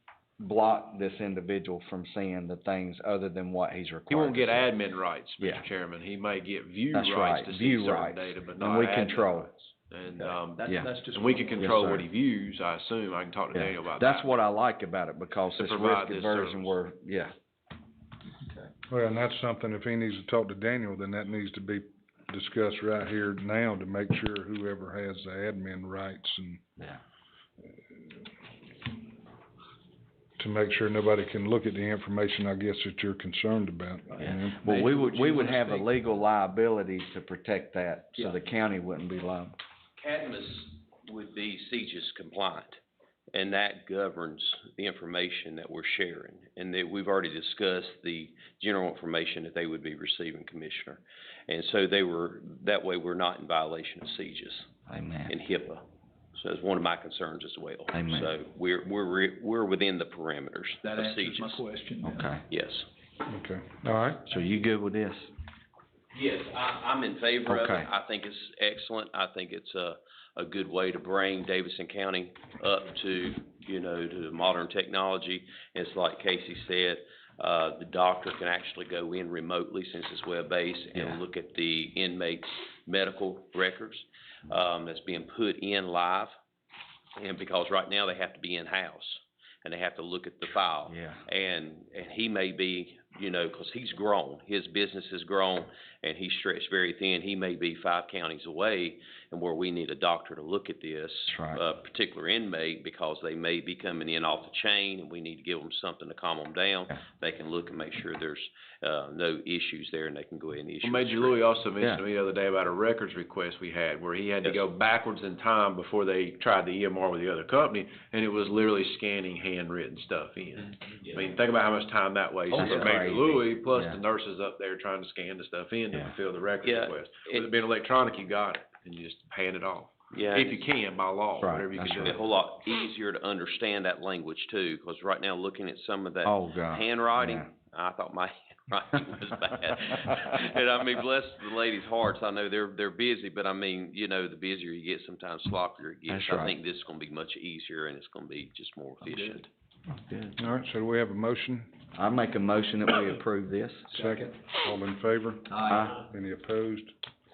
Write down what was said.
block this individual from seeing the things other than what he's required. He won't to get see. admin rights, Yeah. Mr. Chairman. He may get view That's rights right, to see view certain rights. data, but And not we admin control. rights. And, Okay. um, That's, Yeah. that's just. and we one can way. control what sir. he views, I assume. I can talk to Yeah. Daniel about that. That's what I like about it, because To this provide risk this aversion service. where, yeah, Well, and that's something, if he needs to talk to Daniel, then that needs to be discussed right here now to make sure whoever has the admin rights and yeah. to make sure nobody can look at the information, I guess, that you're concerned about. you Yeah. know? Well, we would, Would we you would wanna have a speak? legal liability to protect that, so Yeah. the county wouldn't be liable. Cadmus would be CJIS compliant, and that governs the information that we're sharing. And that we've already discussed the general information that they would be receiving, Commissioner. And so they were, that way we're not in violation of CJIS and Amen. HIPAA. So that's one of my concerns as well. Amen. So we're, we're, re- we're within the parameters of That answers my CJIS. question. now. Okay, Yes. Okay, all right. so you good with this? Yes, I, I'm in favor of Okay. it. I think it's excellent. I think it's a, a good way to bring Davidson County up to, you know, to modern technology. It's like Casey said, uh, the doctor can actually go in remotely since it's web-based Yeah. and look at the inmate's medical records, um, that's being put in live. And because right now they have to be in-house and they have to look at the file. Yeah. And, and he may be, you know, 'cause he's grown, his business has grown, and he's stretched very thin, he may be five counties away, and where we need a doctor to look at this. That's right. uh, particular inmate, because they may be coming in off the chain, and we need to give them something to calm them down. Yeah. They can look and make sure there's, uh, no issues there, and they can go ahead and issue. Well, a Major script. Louis also mentioned Yeah. to me the other day about a records request we had, where he had to Yes. go backwards in time before they tried the EMR with the other company, and it was literally scanning handwritten stuff in. I mean, think about how much time that wastes Mm-hmm. Oh, for yeah. Major crazy. Louis, plus Yeah. the nurses up there trying to scan the stuff in to Yeah. fulfill the records Yeah, request. With it- it being electronic, you got it, and you just hand it off, Yeah, if you can, by law, Right, whatever you that's can Be do. a whole lot easier to understand that language too, 'cause right now, looking at some of that Oh, God. handwriting, yeah. I thought my handwriting was bad. And I mean, bless the ladies' hearts, I know they're, they're busy, but I mean, you know, the busier you get, sometimes sloppier it gets. That's I right. think this is gonna be much easier and it's gonna be just more efficient. Good. All right, so do we have a motion, I make a motion that we approve this. second, all in favor, Aye. any opposed?